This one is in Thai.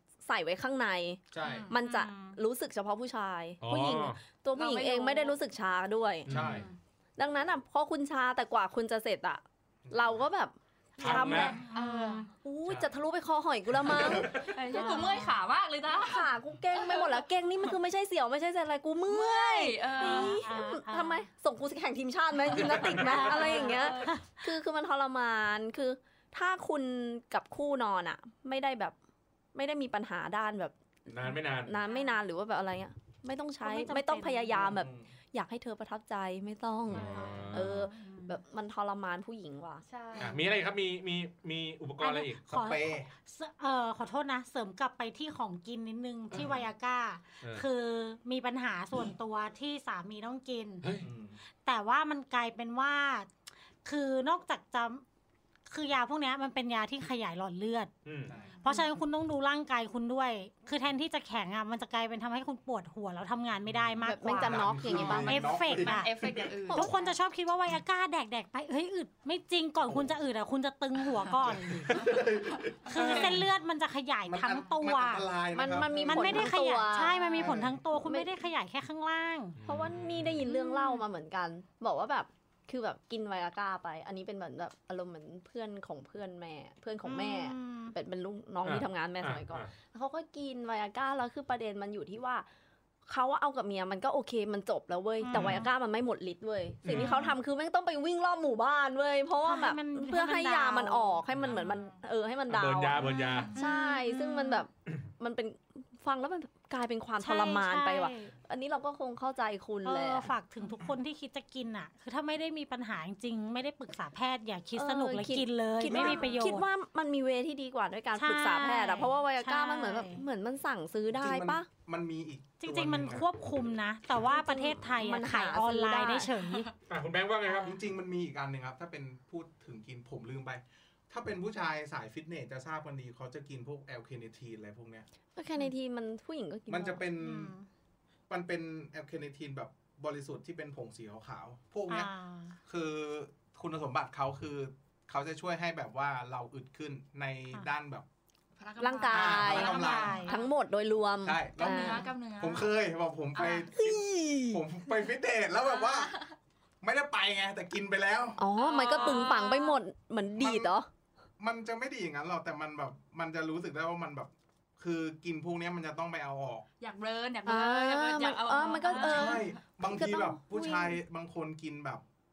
ใส่ไว้ข้างใน ใช่ มันจะรู้สึกเฉพาะผู้ชาย อ๋อ ผู้หญิงตัวผู้หญิงเองไม่ได้รู้สึกช้าด้วย ใช่ ดังนั้นอ่ะพอคุณชาแต่กว่าคุณจะเสร็จอ่ะ เราก็แบบ ทำแล้ว เออ อู้ ใช่ จะทะลุไปคอหอยกูแล้วมั้ง เออเนี่ยกูเมื่อยขามากเลยนะ ขากูเก้งไปหมดแล้วเก้งนี่มันคือไม่ใช่เสียวไม่ใช่เสียอะไรกูเมื่อย เมื่อยเอ เอ้ อย อ่าอ่า ทำไม ส่งกูแข่งทีมชาติไหมยิมนาสติกไหมอะไรอย่างเงี้ย คือคือมันทรมานคือ ถ้าคุณกับคู่นอนอ่ะ ไม่ได้แบบไม่ได้มีปัญหาด้านแบบ นานไม่นาน นานไม่นานหรือว่าแบบอะไรเงี้ยไม่ต้องใช้ ก็ไม่ไม่จำเป็นต้องพยายามแบบ อยากให้เธอประทับใจไม่ต้อง เออ แบบมันทรมานผู้หญิงว่ะ ใช่ อ่ะมีอะไรอีกครับมีมีมีอุปกรณ์อะไรอีก สเปรย์ เออขอโทษนะ เสริมกลับไปที่ของกินนิดนึงที่ไวอาก้า เออ คือมีปัญหาส่วนตัวที่สามีต้องกิน เฮ้ย อืม แต่ว่ามันกลายเป็นว่า คือนอกจากจะคือยาพวกเนี้ยมันเป็นยาที่ขยายหลอดเลือด อืม เพราะฉะนั้นคุณต้องดูร่างกายคุณด้วย คือแทนที่จะแข็งอ่ะมันจะกลายเป็นทำให้คุณปวดหัวแล้วทำงานไม่ได้มากก แบบแม่ ว่าง จะน็อกอย่างงี้ปะ เอฟเฟกต์ มัน อ่ะ เอฟเฟกต์อย่างอื่น ทุกคนจะชอบคิดว่าไวอาก้าแดกแดกๆไปเฮ้ยอึดไม่จริงก่อนคุณจะอึดอ่ะคุณจะตึงหัวก่อน คือเส้นเลือดมันจะขยาย มันอัน ทั้งตัว มันอันตรายะครับ มันมันมี มันไม่ได้ขผยายลทั้งตัว ใช่มันมีผลทั้งตัวคุณไม่ได้ขยายแค่ข้างล่าง เพราะว่านี่ได้ยินเรื่องเล่ามาเหมือนกัน บอกว่าแบบคือแบบกินไวอาก้าไป อันนี้เป็นเหมือนแบบอารมณ์เหมือนเพื่อนของเพื่อนแม่ เพื่อนของแม่ เป็นเป็นลูกน้องที่ทำงานแม่สมัยก่อน เขาก็กินไวอาก้าแล้วคือประเด็นมันอยู่ที่ว่า เขาว่าเอากับเมียมันก็โอเคมันจบแล้วเว้ย แต่ อืม ไวอาก้ามันไม่หมดฤทธิ์เว้ย สิ่งที่เขาทำคือแม่งต้องไปวิ่งรอบหมู่บ้านเว้ย เพราะว่าแบบ ให้มัน เพื่อให้ ให้มัน ยา ดาว มันออกให้มันเหมือนมันเออให้มันดา เบิร์วยนา อะ เบิร์นยา ใช่ ซึ่งมันแบบ มันเป็นฟังแล้วมันกลายเป็นความท ใช่ รมานไปว่ะ ใช่ อันนี้เราก็คงเข้าใจคุณ เอ แหละ อฝากถึงทุกคนที่คิดจะกินอ่ะ คือถ้าไม่ได้มีปัญหาจริงๆไม่ได้ปรึกษาแพทย์อย่าคิดสนุก เออ เลย คิด กินเลย คิด ไม่ ว่า มีประโยชน์ คิดว่ามันมีเวที่ดีกว่าด้วยการ ใช่ ปรึกษาแพทย์อะเพราะว่าไวอาก้า ใช่ มันเหมือนแบบเหมือนมันสั่งซื้อได้ จริงๆมัน ปะ มันมีอีก จริง ๆ มันคตัวหวบคุมนะ แต่ว่าประเทศไทย มั อะ นหา ขายออนไลซื้น์อได้ ได้เฉย อ่ะคุณแบงค์ว่าไงครับ อะจริง ๆ มันมีอีกอันหนึ่งครับ ถ้าเป็นพูดถึงกินผมลืมไป ถ้าเป็นผู้ชายสายฟิตเนสจะทราบกันดีเขาจะกินพวกแอลเคเนทีนอะไรพวกเนี้ย ก็แค่ในทีมันผู้หญิงก็กิน มันจะเป็น อืม มันเป็นแอลเคเนทีนแบบบริสุทธิ์ที่เป็นผงสีขาวๆพวกเนี้ย อ่า คือคุณสมบัติเขาคือ เขาจะช่วยให้แบบว่าเราอึดขึ้นในด้านแบบ ร่างกาย อ่า ทำลาย ทั้งหมดโดยรวม ใช่ ก แล้ ล้าว มเนื้อกล้ามเนื้อ ผมเคยแบบผมไป อ่า ผมไปฟิตเนสแล้วแบบว่า ไม่ได้ไปไงแต่กินไปแล้ว อ๋อ มันก็ปึงปังไปหมด เหมือนดีดเหรอ มันจะไม่ดีอย่างนั้นหรอกแต่มันแบบ มันจะรู้สึกได้ว่ามันแบบ คือกินพวกเนี้ยมันจะต้องไปเอาออก อยากเบิร์นอยากเบิร์นอยากเบิร์นอยากเอา อ่ามันก็เออ ใช่ บางที ก็ต้อง แบบผู้ วิ่ง ชายบางคนกินแบบ